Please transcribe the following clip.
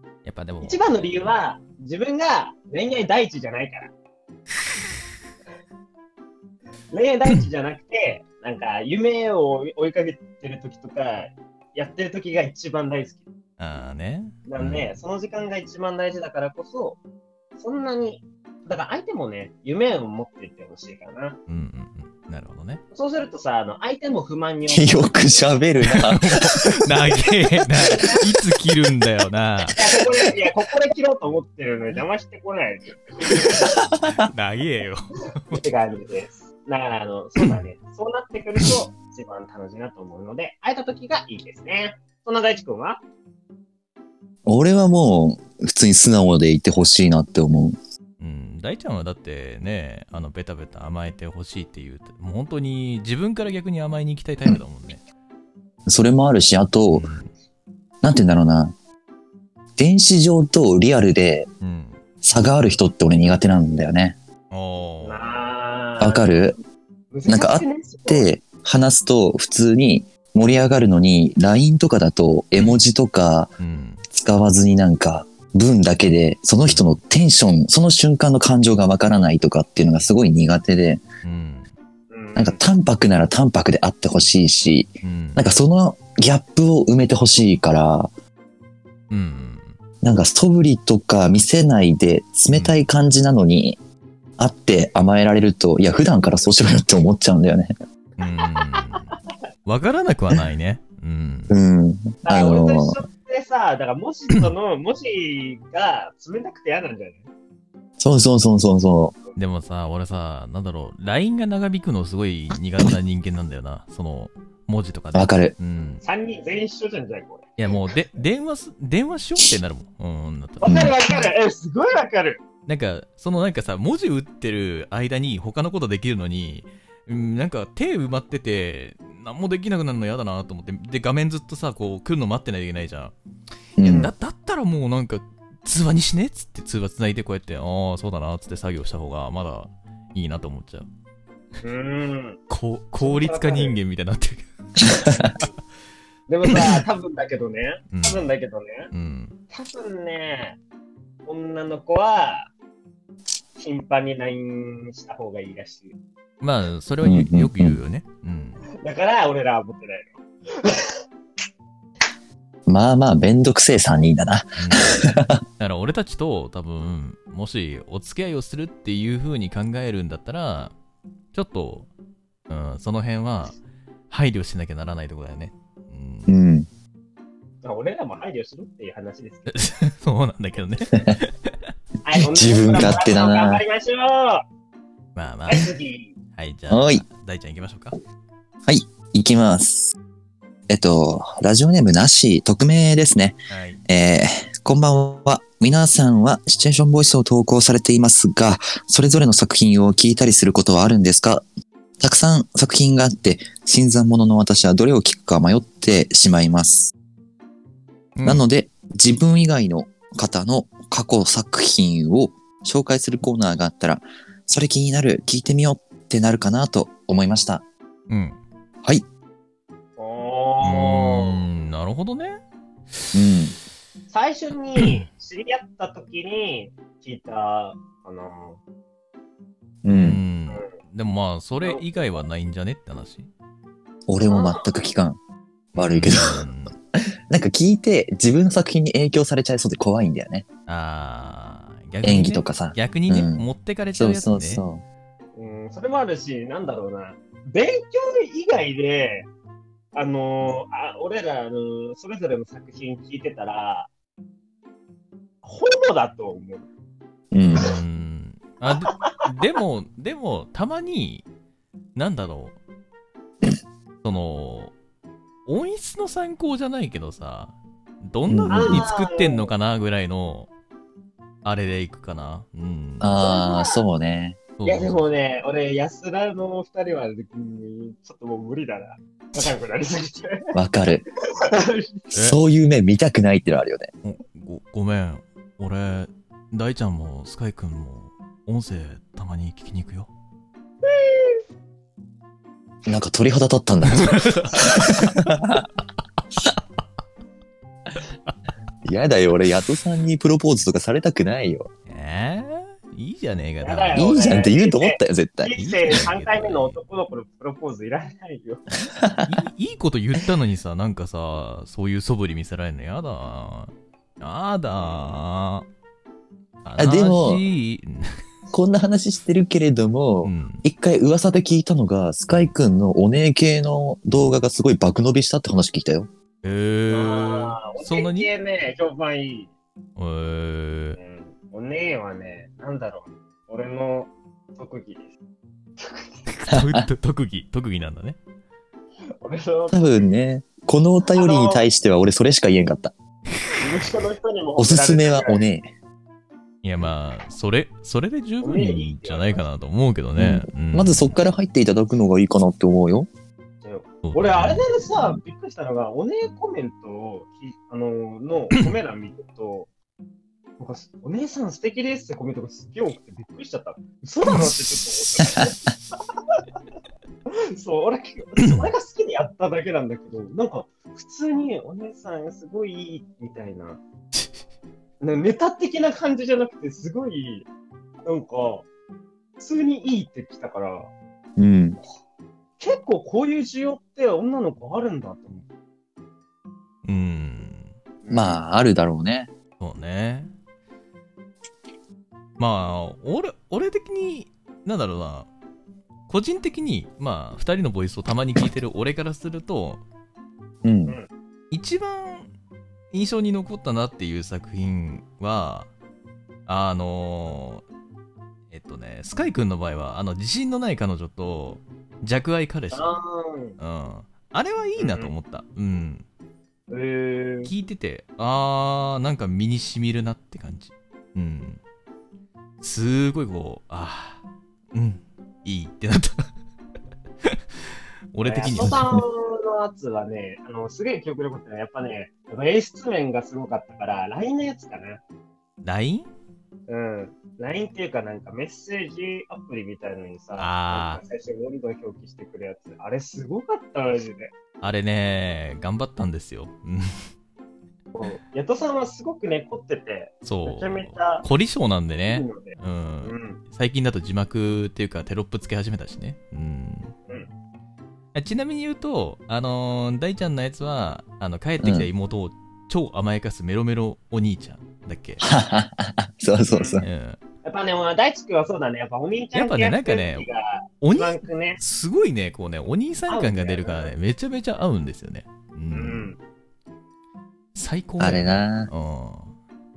っぱでも一番の理由は、自分が恋愛第一じゃない から。恋愛第一じゃなくて、なんか夢を追いかけてる時とか、やってる時が一番大好き。ああねなんで、その時間が一番大事だからこそ、そんなに、だから相手もね、夢を持っていってほしいかな。うんうんうんなるほどねそうするとさ、あの相手も不満に思う。よく喋る な。長えないつ切るんだよないやここでいや、ここで切ろうと思ってるのに邪魔してこないで。長えよ手があるんです。だから、あの、そうだ ね。そうなってくると、一番楽しいなと思うので、会えた時がいいですね。そんな大地君は俺はもう、普通に素直でいてほしいなって思う。うん、大ちゃんはだってねあのベタベタ甘えてほしいっていうもう本当に自分から逆に甘えに行きたいタイプだもんね、それもあるし、あうと、なんて言うんだろうな。電子上とリアルでんうん、差がある人って俺苦手なんだよね。おーあわかるなんかあっで、話すと普通に盛り上がるのに、LINE とかだと絵文字とかうん使わずになんか、文だけで、その人のテンション、その瞬間の感情がわからないとかっていうのがすごい苦手で、うんななんか淡白なら淡白であってほしいし、うんなんかそのギャップを埋めてほしいから、うんうんなんか素振りとか見せないで冷たい感じなのに、あって甘えられると、いや、普段からそうしろよって思っちゃうんだよね。うんわからなくはないねうんうん。だから俺とあの一緒ってさ、だから文字と の文字が冷たくて嫌なんじゃないそうそうそうそうそでもさ俺さなんだろう LINE が長引くのすごい苦手な人間なんだよなその文字とかう。でわかる。うん、 ?3 人全員一緒じゃんじゃん、これ。いやもうで電話す電話しようってなるもん、うん、だったらうわかるわかる。え、すごいわかる。なんか、そのなんかさ、文字打ってる間に他のことできるのに、うん、なんか手埋まってて、何もできなくなるの嫌だなと思って、で、画面ずっとさ、こう、来るの待ってないといけないじゃ。うんいや、ん。だだったらもうなんか、通話にしねっつって通話つないで、こうやって、ああ、そうだなっつって作業した方が、まだいいなと思っちゃう。うーん。こう効率化人間みたいになってる。でもさ、多分だけどね、うん多分だけどね、うん。多分ね、女の子は、頻繁に LINE した方がいいらしい。まあ、それはゆうんうんうんよく言うよね。うん。だから、俺らは持ってない。まあまあ、めんどくせえ3人だな。だから俺たちと多分もしお付き合いをするっていう風に考えるんだったらちょっと、うん、その辺は配慮しなきゃならないとこだよね、う、うんん。まあ俺らも配慮するっていう話ですけど。そうなんだけどねはい自分勝手だな頑張りましょう。はまあまあい、次。はいじゃあはい。大ちゃん行きましょうかいきます。えっと、ラジオネームなし、匿名ですね。はいえーこんばんは。皆さんはシチュエーションボイスを投稿されていますが、それぞれの作品を聞いたりすることはあるんですかたくさん作品があって、新参者の私はどれを聞くか迷ってしまいます。なので、自分以外の方の過去作品を紹介するコーナーがあったら、それ気になる、聞いてみようってなるかなと思いました。うんうーおー。んなるほどねうん。最初に知り合った時に聞いたかな。う。うんんでもまあそれ以外はないんじゃねって話俺も全く聞かん。悪 いけど。うんなんか聞いて自分の作品に影響されちゃいそうで怖いんだよね。あー逆にね演技とかさ。逆にね、うん持ってかれちゃそううやつねそうそうん、それもあるし、なんだろうな。勉強以外で、あのーあ俺ら、あのーそれぞれの作品聞いてたら、ほぼだと思う。う。うん。うんあででも、でも、たまに、なんだろう、その、音質の参考じゃないけどさ、どんな風に作ってんのかなぐらいの、あれでいくかな。うん。ああ、そうね。そういや、でもね、俺、安田のお二人は、うんちょっともう無理だな。仲良くなりすぎて。わかる。そういう目見たくないってのあるよね。ごごめん。俺、大ちゃんもスカイくんも、音声たまに聞きに行くよ。なんか鳥肌立ったんだけど。やだよ、俺、ヤトさんにプロポーズとかされたくないよ。えー、いいじゃねえかやだよいいじゃんって言うと思ったよ、絶対。人生3回目の男の子のプロポーズいらないよ。いいいこと言ったのにさ、なんかさ、そういう素振り見せられるのやだ。やだ。あでも悲しいこんな話してるけれどもう、ん、一回噂で聞いたのが、スカイくんのお姉系の動画がすごい爆伸びしたって話聞いたよ。えーあ、ーそんなにおねえね、評判いい。えーう、ん、おねえはね、なんだろう。俺の特技です。と 特技、特技なんだね。俺の多分ね、このお便りに対しては俺それしか言えんかった。事務所の人にもおすすめはおね姉。いや、まあ、それ、それで十分いいんじゃないかなと思うけどね。うんまずそっから入っていただくのがいいかなって思うよ。そう俺、あれでさ、びっくりしたのが、おねえコメントをきあののコメ欄見ると、なんかお姉さん素敵ですってコメントがすっげえ多くてびっくりしちゃった。嘘だろってちょっと思った。 そう、俺、それが好きでやっただけなんだけど、なんか、普通にお姉さんすごいいいみたいな、なネタ的な感じじゃなくて、すごい、なんか、普通にいいってきたから、うん。結構こういう需要って女の子あるんだって思って。うん。まあ、あるだろうね。そうね。まあ、俺、俺的に、なんだろうな。個人的に、まあ、二人のボイスをたまに聞いてる俺からすると、うん。一番印象に残ったなっていう作品は、あのえっとね、スカイくんの場合は、あの、自信のない彼女と、弱愛彼氏。あうん。あれはいいなと思った。うんーえー、聞いててあーなんか身にしみるなって感じうんすーごいこうあーうんいいってなった 俺的にヤトさんはのやつはね、あのすげえ記憶力ってのはやっぱね、やっぱ演出面がすごかったから、LINE のやつかな。 LINE? うん。LINE っていうか、なんかメッセージアプリみたいのにさ、あーなんか最初にどん表記してくるやつ。あれすごかった、マジで。あれね頑張ったんですようんヤトさんはすごくね、凝ってて、そめちゃめちゃう凝り性なんでいいねので。ううんん。最近だと字幕っていうかテロップつけ始めたしねうんうんあちなみに言うと、あのー大ちゃんのやつは、あの、帰ってきた妹を超甘やかすメロメロお兄ちゃんだっけ、そうそうそうう。ん、やっぱね、まあ大地君はそうだね。やっぱお兄ちゃんやっぱねなんかね系がお一兄番くね。すごいね、こうね、お兄さん感が出るからね、めちゃめちゃ合うんですよね。う。うんん。最高だあよれ。な。う